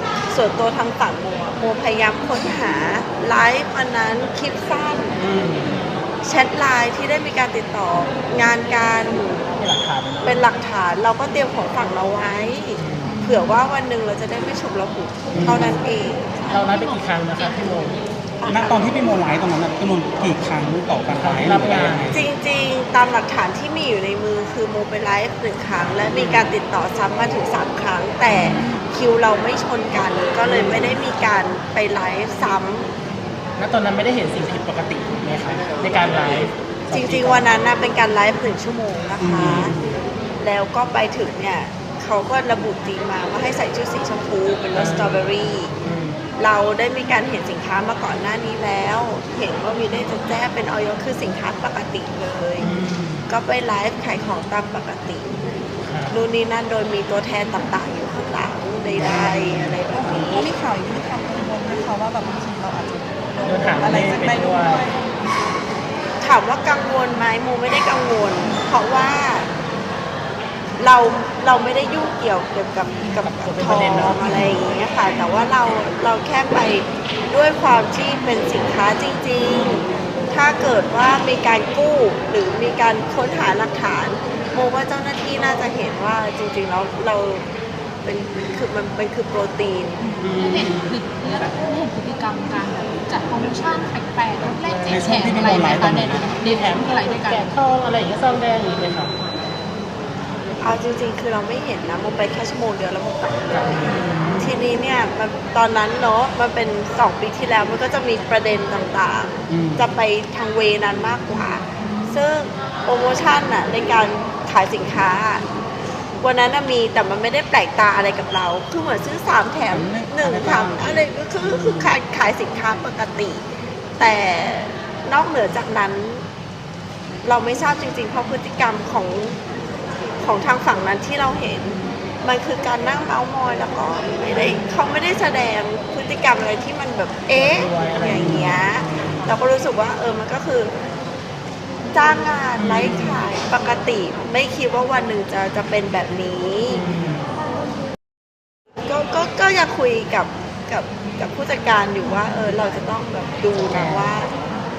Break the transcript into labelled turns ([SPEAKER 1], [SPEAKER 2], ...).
[SPEAKER 1] ส่วนตัวทางฝั่งโมโมพยายามค้นหาไลฟ์อันนั้นคลิปสั้น แชทไลน์ที่ได้มีการติดต่องานการ
[SPEAKER 2] มีหลักฐานไหม
[SPEAKER 1] เป็นหลักฐานเราก็เตรียมของฝั่งเราไว้ เผื่อว่าวันหนึ่งเราจะได้ไม่ฉุกระหุกเท่านั้นเอง
[SPEAKER 2] เราไลฟ์ไปกี่ครั้งนะคะพี่โม
[SPEAKER 3] ณตอนที่พี่โมไลฟ์ตรงนั้นน่ะพี่โมกี่ครั้งต่อการไลฟ์
[SPEAKER 2] รับงาน
[SPEAKER 1] จริงๆ ตามหลักฐานที่มีอยู่ในมือคือโมไปไลฟ์หนึ่งครั้ง และมีการติดต่อซ้ำมาถึงสามครั้ง แต่คิวเราไม่ชนกันก็เลยไม่ได้มีการไปไลฟ์ซ้ำ
[SPEAKER 2] ณตอนนั้นไม่ได้เห็นสิ่งผิดปกติไหมคะในการไลฟ์
[SPEAKER 1] จริง ๆ วันนั้นนะเป็นการไลฟ์หนึ่งชั่วโมงนะคะ แล้วก็ไปถึงเนี่ยเขาก็ระบุตีมมาว่าให้ใส่ชุดสีชมพูเป็นรสสตรอเบอรี่
[SPEAKER 2] อืม
[SPEAKER 1] เราได้มีการเห็นสินค้ามาก่อนหน้านี้แล้ว เห็นว่ามีได้จะแจ้งเป็นออยคือสินค้าปกติเลย
[SPEAKER 2] อืม
[SPEAKER 1] ก็ไปไลฟ์ขายของตามปกติ
[SPEAKER 2] ครับ
[SPEAKER 1] นู่นนี่นั่นโดยมีตัวแทนต่างๆอยู่ข้างหลังใดๆอะไรแบบนี้
[SPEAKER 4] เขามีข่าวอย่างนี้มีความกังวลนะคะว่าแบบบางทีเราอาจจะ
[SPEAKER 2] โดนหา
[SPEAKER 4] อะไร
[SPEAKER 2] เลข
[SPEAKER 4] สัก
[SPEAKER 2] ไป
[SPEAKER 4] ไป
[SPEAKER 2] ด้
[SPEAKER 4] ด้
[SPEAKER 2] ว
[SPEAKER 4] วยย
[SPEAKER 1] ถามว่ากังวลไหมโมไม่ได้กังวล เพราะว่า เราเราไม่ได้ยุ่งเกี่ยวเกี่ยวกับกับทองอะไรอย่างเงี้ยค่ะ แต่ว่าเราเราแค่ไปด้วยความที่เป็นสินค้าจริง ๆ ถ้าเกิดว่ามีการกู้หรือมีการค้นหาหลักฐานโมว่าเจ้าหน้าที่น่าจะเห็นว่าจริงๆแล้วเราเป็นคือมันมันคือโปรตีน
[SPEAKER 5] เห็นพฤติเห็นพฤติกรรมการแบบ จัดโปรโมชั่นแปลกๆลดแลกแจกแถมอะไรไหมคะในในแถมอะไรด้วยกัน
[SPEAKER 2] แกะทองอะไรอย่างเงี้ยซองแดงอย่างเงี้ยค่ะ
[SPEAKER 1] เอาจริงๆ คือเราไม่เห็นนะโมไปแค่ชั่วโมงเดียวแล้วโมกลับเลยทีนี้เนี่ยมันตอนนั้นเนาะมันเป็นสองปีที่แล้วมันก็จะมีประเด็นต่าง
[SPEAKER 3] อืม
[SPEAKER 1] ๆจะไปทางเวนั้นมากกว่า ซึ่งโปรโมชั่นน่ะในการขายสินค้า วันนั้นน่ะมีแต่มันไม่ได้แปลกตาอะไรกับเรา คือเหมือนซื้อสามแถมหนึ่งแถมอะไรก็คือคือขายขายสินค้าปกติ แต่นอกเหนือจากนั้น เราไม่ทราบจริงๆ เพราะพฤติกรรมของของทางฝั่งนั้นที่เราเห็น มันคือการนั่งเมาส์มอยแล้วก็ไม่ได้เขาไม่ได้แสดงพฤติกรรมอะไรที่มันแบบเอ๊ะอย่างเงี้ยเราก็รู้สึกว่าเออมันก็คือ จ้างงานไลฟ์ขายปกติ ไม่คิดว่าวันหนึ่งจะจะเป็นแบบนี้ก็ก็ก็ยากคุยกับกับกับผู้จัดการอยู่ว่า เออเราจะต้องแบบดูนะว่า